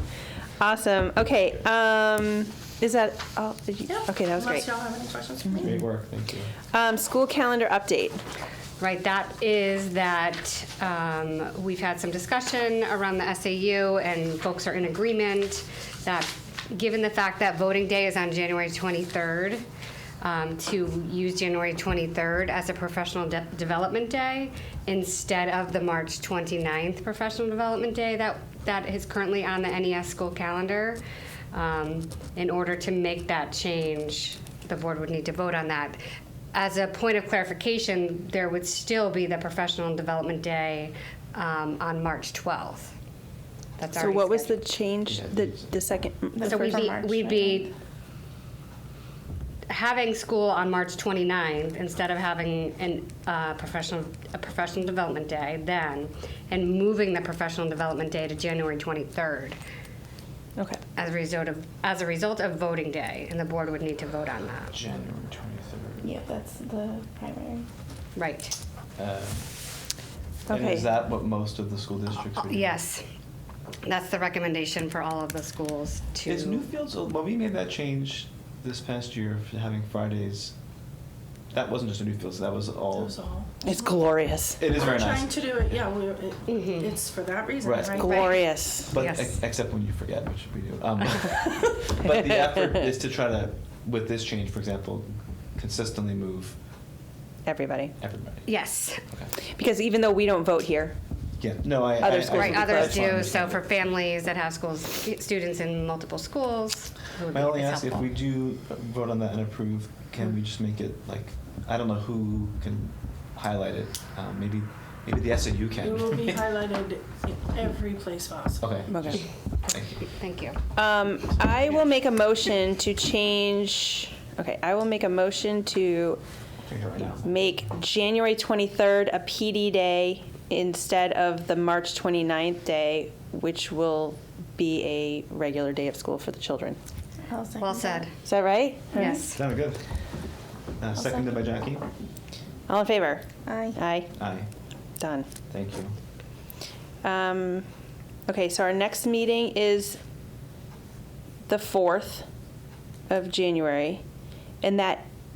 awesome. Okay. Um, is that all? Did you, Yeah. Okay, that was Unless great. y'all have any questions for me. Great work. Thank you. Um, school calendar update. Right, that is that um, we've had some discussion around the SAU, and folks are in agreement that, given the fact that voting day is on January 23rd, um, to use January 23rd as a professional de- development day instead of the March 29th professional development day that, that is currently on the NES school calendar. Um, In order to make that change, the board would need to vote on that. As a point of clarification, there would still be the professional development day um, on March 12th. That's So already what was the scheduled. change? The the second. The So we'd first- be, we'd be having school on March 29th instead of having an, uh, professional, a professional development day then, and moving the professional development day to January 23rd Okay. as a result of, as a result of voting day, and the board would need to vote on that. January 23rd. Yeah, that's the primary. Right, Uh, And Okay. is that what most of the school districts would do? Uh, yes. That's the recommendation for all of the schools to. Is Newfields, when we made that change this past year for having Fridays, that wasn't just a Newfields, that was all. Those all. It's glorious. It is We're very Trying nice. to do it, yeah, we're, it- Mm-hmm. Mhm. it's for that reason, Right. right? Glorious. But Yes. ex- except when you forget, which we do. Um, but the effort is to try to, with this change, for example, consistently move Everybody. everybody. Yes. Okay. Because even though we don't vote here, Yeah. No, I. Other I- I- schools Right, would others that's fine, do, so understand. for families that have schools, students in multiple schools. it would My be only ask, if helpful. we do vote on that and approve, can we just make it like, I don't know who can highlight it, um, maybe, maybe the SAU It will be can. highlighted in every place possible. Okay. Okay. just- Thank you. Thank you. um, I will make a motion to change. Okay, I will make a motion to You're here right now. make January 23rd a PD day instead of the March 29th day, which will be a regular day of school for the children. I'll second Well that. said. Is that right? Yes. Sounded good. Uh, seconded by Jackie? All in favor? Aye. Aye. Aye. Done. Thank you. Um, okay, so our next meeting is the 4th of January. And that,